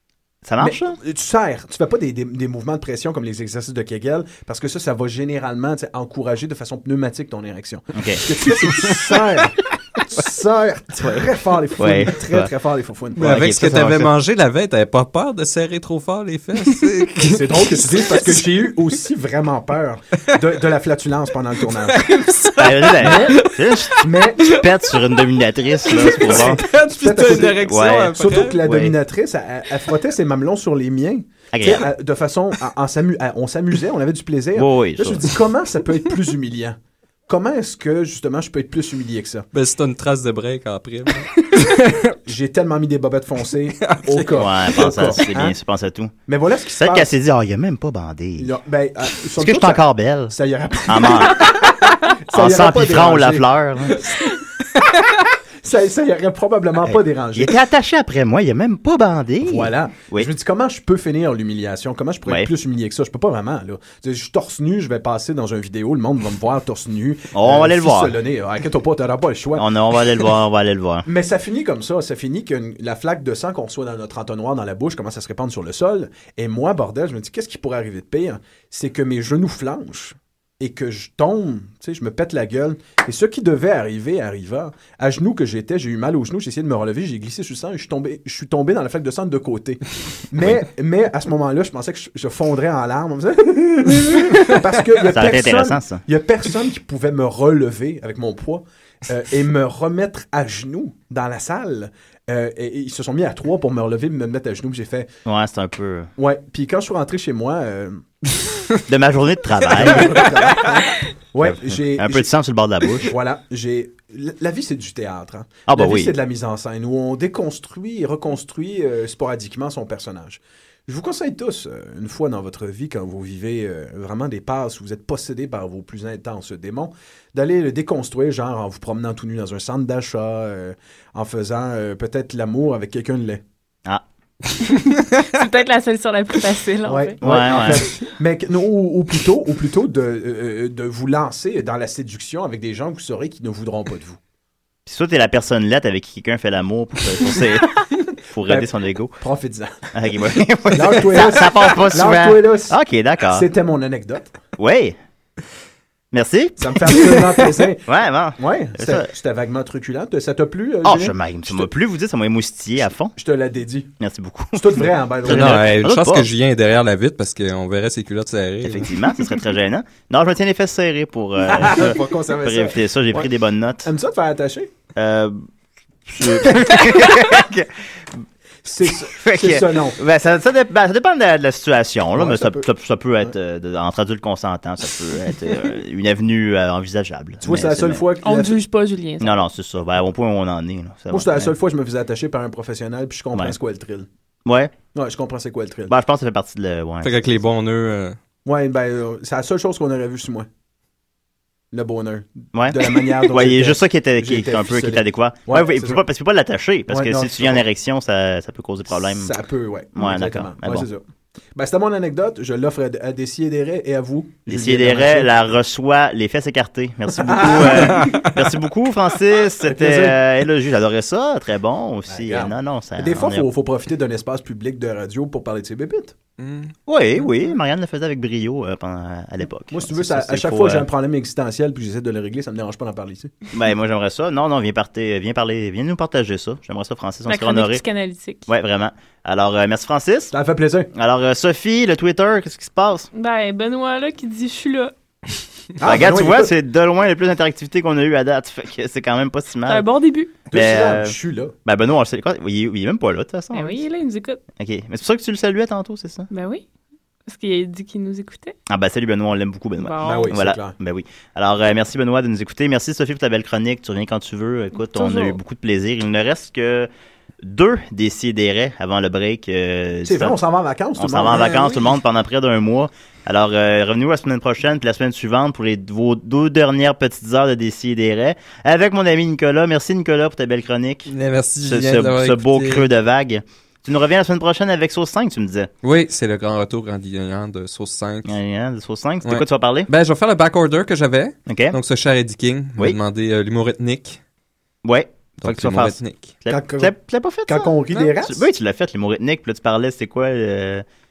Ça marche, Mais euh, Tu serres. Tu fais pas des, des- des mouvements de pression comme les exercices de Kegel, parce que ça, ça va généralement tu sais, encourager de façon pneumatique ton érection. OK. Ce que tu fais, c'est que tu serres. tu sers très fort les foufounes. Ouais. très, très fort les foufounes. Mais avec ce que t'avais mangé la veille, t'avais pas peur de serrer trop fort les fesses? C'est drôle que tu dises parce que j'ai eu aussi vraiment peur de, de la flatulence pendant le tournage. Ben, là, là, là, je- Tu pètes sur une dominatrice, là, c'est pour voir. Peut-être à cause- Ouais. Surtout que la Ouais. dominatrice, elle, elle frottait ses mamelons sur les miens. Agréable. Tu sais, elle- De façon, à- en s'amu- à- on s'amusait, on avait du plaisir. Oui, oui, Là, je ça. me dis, comment ça peut être plus humiliant? Comment est-ce que, justement, je peux être plus humilié que ça? Ben, c'est une trace de break en prime. J'ai tellement mis des bobettes foncées au corps. Ouais, pense à, c'est Hein? bien, je pense à tout. Mais voilà ce qui se Peut-être passe. qu'elle s'est dit, oh, il a même pas bandé. Est-ce que je suis encore belle? Ça ira pas. En man- Ça en ira pas s'empiffrant au déranger. lave-fleur, là. ça, ça irait probablement pas Il dérangé. était attaché après moi, il a même pas bandé. Voilà. Je me dis, comment je peux finir l'humiliation? Comment je pourrais Ouais. être plus humilié que ça? Je peux pas vraiment, là. Je suis torse nu, je vais passer dans une vidéo, le monde va me voir torse nu. Euh, On va aller le voir. ficelonné. Ah, Inquiète-toi pas, t'auras pas le choix. On, a- on va aller le voir, on va aller le voir. Mais ça finit comme ça. Ça finit que une- la flaque de sang qu'on reçoit dans notre entonnoir dans la bouche commence à se répandre sur le sol. Et moi, bordel, je me dis, qu'est-ce qui pourrait arriver de pire? C'est que mes genoux flanchent et que je tombe, tu sais, je me pète la gueule. Et ce qui devait arriver arriva. À genoux que j'étais, j'ai eu mal aux genoux, j'ai essayé de me relever, j'ai glissé sur le sang et je suis tombé, je suis tombé dans la flaque de sang de côté. Mais, mais à ce moment-là, je pensais que je, je fondrais en larmes. en faisant Parce qu'il y a Ça aurait été personne- intéressant, ça. il n'y a personne qui pouvait me relever avec mon poids euh, et me remettre à genoux dans la salle. Euh, et, et ils se sont mis à trois pour me relever et me mettre à genoux. puis J'ai fait Ouais, c'est un peu. Ouais. Puis quand je suis rentré chez moi. euh, De ma journée de travail. ouais, j'ai. un peu de sang sur le bord de la bouche. Voilà, j'ai. La la vie, c'est du théâtre. hein. Ah, bah la vie, oui. c'est de la mise en scène où on déconstruit et reconstruit euh, sporadiquement son personnage. Je vous conseille tous, euh, une fois dans votre vie, quand vous vivez euh, vraiment des passes où vous êtes possédé par vos plus intenses démons, d'aller le déconstruire, genre en vous promenant tout nu dans un centre d'achat, euh, en faisant euh, peut-être l'amour avec quelqu'un de laid. Ah. C'est peut-être la solution la plus facile, en fait. Ouais, en ouais. fait. Mais que- non, ou, ou plutôt, ou plutôt de, euh, euh, de vous lancer dans la séduction avec des gens que vous saurez qui ne voudront pas de vous. Puis soit t'es la personne lettre avec qui quelqu'un fait l'amour pour, pour, se- pour aider son ego. Profitez-en. Ah, ok, ouais. Ben, Lâche-toi ça, là. ça passe pas souvent. Ah, Lâche-toi là. Ok, d'accord. C'était mon anecdote. Oui. Merci. Ça me fait absolument plaisir. Ouais, bon. Ouais, C'est c'était- ça. c'était vaguement truculent. Te- Ça t'a plu? euh, Oh, Julien? je m'aime. Tu m'as plus vous dites, ça m'a émoustillé à fond. Je te la dédie. Merci beaucoup. C'est tout vrai, hein, by the way. Non, hey, une Ah, chance pas. que Julien est derrière la vitre parce qu'on verrait ses culottes serrées. là. Effectivement, ce serait très gênant. Non, je me tiens les fesses serrées pour, euh, ça, Pour conserver pour ça. éviter ça. J'ai Ah, Ouais. Ah, pris des bonnes notes. Aimes-tu ça te faire attacher? Euh, C'est ça. Fait C'est que- ça, non. ben, ça, ça, dé- ben, ça dépend de la, de la situation, là, Ouais, mais ça ça, peut. ça- ça peut être, euh, de- entre adultes consentants, ça peut être euh, une avenue euh, envisageable. Tu vois, c'est la seule fois que. On ne la- juge pas, Julien. ça. Non, non, c'est ça. Ben, au point où on en est. Là, ça Moi, va. c'était la seule fois que je me faisais attacher par un professionnel, puis je comprends Ouais. c'est quoi le thrill. Ouais. Ouais, je comprends c'est quoi le thrill. Ben, je pense que ça fait partie de le. Ouais. Fait qu'avec les bons nœuds, euh, Ouais, ben, euh, c'est la seule chose qu'on aurait vue sur moi. Le bonheur. Ouais. De la manière dont. Ouais, il y a j'étais- juste ça qui était, qui, j'ai qui est été un peu qui est ficelé. adéquat. Ouais, Ouais, ouais, c'est faut ça. pas, parce que tu peux pas l'attacher, parce Ouais, que non, si c'est tu viens en ça. érection, ça, ça peut causer problème. Ça peut, ouais. Ouais, Exactement. d'accord. Mais Ouais, bon. c'est ça. Ben, c'était mon anecdote. Je l'offre à, à Décideret et à vous. Décidérez, la reçoit les fesses écartées. Merci beaucoup. euh, merci beaucoup, Francis. C'était Ah! plaisir. euh, élogieux. J'adorais ça. Très bon aussi. Ben, regarde. non, non, ça. Des fois, Ah, on il est- faut, faut profiter d'un espace public de radio pour parler de ses bébites. Mm. Oui, oui, Marianne le faisait avec brio euh, pendant, à l'époque. Moi, si tu C'est veux, ça- c'est à chaque faux, fois que j'ai euh, un problème existentiel puis que j'essaie de le régler, ça me dérange pas d'en parler ici. Ben, moi, j'aimerais ça. Non, non, viens, parter, viens parler, viens nous partager ça. J'aimerais ça, Francis, on La serait chronique honoré. psychanalytique. Ouais, vraiment. Alors, euh, merci, Francis. Ça me fait plaisir. Alors, euh, Sophie, le Twitter, qu'est-ce qui se passe? Ben, Benoît, là, qui dit « je suis là Ben, regarde, ben tu non, vois, écoute, c'est de loin le plus d'interactivité qu'on a eu à date. Fait que c'est quand même pas si ». C'est un mal. bon début. deux Mais, syllabes, euh, Je suis là. Ben, Benoît, on le sait. quoi, Il, est- il est même pas là, de toute façon. Ben oui, là, il nous écoute. OK. Mais c'est pour ça que tu le saluais tantôt, c'est ça? Ben oui. Parce qu'il a dit qu'il nous écoutait. Ah, ben, salut, Benoît, on l'aime beaucoup, Benoît. Bon. Ben oui, Voilà. c'est clair. Ben oui. Alors, euh, merci Benoît de nous écouter. Merci Sophie pour ta belle chronique. Tu reviens quand tu veux. Écoute, on a Toujours. eu beaucoup de plaisir. Il ne reste que deux décidérés avant le break. euh, C'est vrai, ça- on s'en va en vacances, tout on le s'en monde. va en Ouais, vacances, oui. tout le monde, pendant près d'un mois. Alors, euh, revenez-nous la semaine prochaine, puis la semaine suivante pour les, vos deux dernières petites heures de décidérés avec mon ami Nicolas. Merci Nicolas pour ta belle chronique. Mais Merci Ce, Julien ce- de l'avoir ce beau écouté. creux de vague. Tu nous reviens la semaine prochaine avec Sauce 5, tu me disais. Oui, c'est le grand retour grandiloquent de Sauce 5. Ouais, hein, de Sauce 5, c'est de Ouais. quoi tu vas parler? Ben, je vais faire le backorder que j'avais. OK? Donc, ce cher Eddie King m'a Oui. demandé euh, l'humour ethnique. ouais. Faut Donc, que tu vas l'humour faire ça. ethnique. Tu l'as- Quand- tu l'as- tu l'as pas fait ça? Quand on rit Tu- des races. Oui, tu l'as fait, l'humour ethnique. Puis là, tu parlais, c'est quoi. euh,